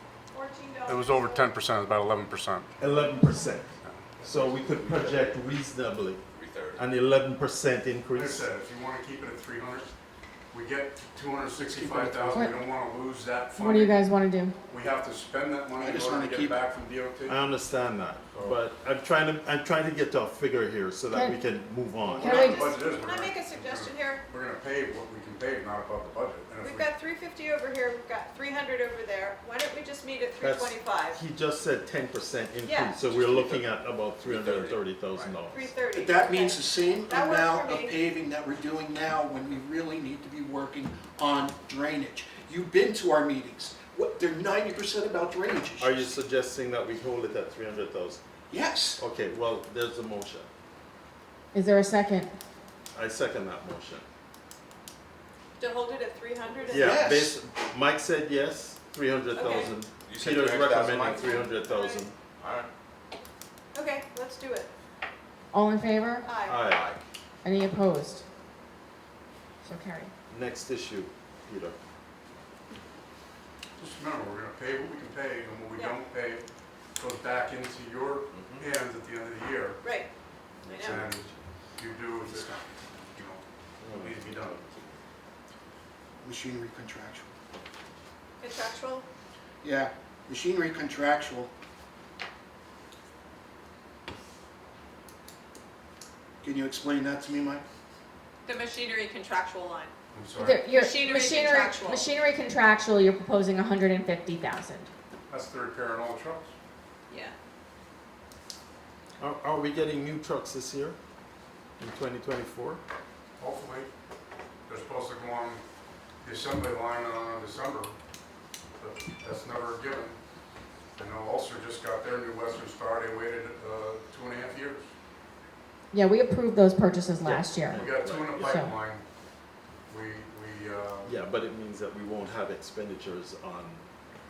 Fourteen dollars. it was over ten percent, about eleven percent. Eleven percent. So we could project reasonably an eleven percent Like I increase. said, if you want to keep it at three hundred, we get two hundred sixty-five thousand, we don't want to lose that What do funding. you guys wanna do? We have to spend that money I in just order wanna to get keep- back from I DOT. understand that, So- but I'm trying to, I'm trying to get to a figure here so that Can- we can move on. Can Not we the just- budget is, Can we're I gonna- make a suggestion here? We're gonna pave what we can pave, not above the budget. And if We've we- got three fifty over here, we've got three hundred over there. Why don't we just meet at three That's- twenty-five, He just said ten percent Yeah. increase, so we're looking at about three hundred and thirty thousand three dollars. thirty? But that means the same That works amount for of me. paving that we're doing now when we really need to be working on drainage. You've been to our meetings, what, they're ninety percent about drainage Are you issues. suggesting that we hold it at three hundred thousand? Yes, Okay, well, there's a motion. Is there a second? I second that motion. To hold it at three hundred? Yeah, Yes. bas Mike said yes, three hundred thousand. You said Peter's 300,000, recommending Mike? three hundred thousand. Alright. Okay, let's do it. All in favor? Aye. Aye, Any opposed? So carried. next issue, Peter. Just remember, we're gonna pave what we can pave, and what we Yeah. don't pave goes back into your Mm-hmm. hands at the end of the year. Right. I know. And you do if it's, you know, what needs to be done. machinery contractual. Contractual? Yeah, machinery contractual. Can you explain that to me, Mike? The machinery contractual line. I'm sorry, There- your- Machinery machinery- contractual. Machinery contractual, you're proposing hundred and fifty thousand. that's the repair on all trucks. Yeah. Are, are we getting new trucks this year in twenty twenty-four? Hopefully, they're supposed to go on the assembly line on uh, December, but that's never a given. I know Ulster just got their new Western Star, they waited, uh, two and a half years. Yeah, we approved those purchases last year. We got two in the Right. So- pipeline. We, we, uh, Yeah, but it means that we won't have expenditures on.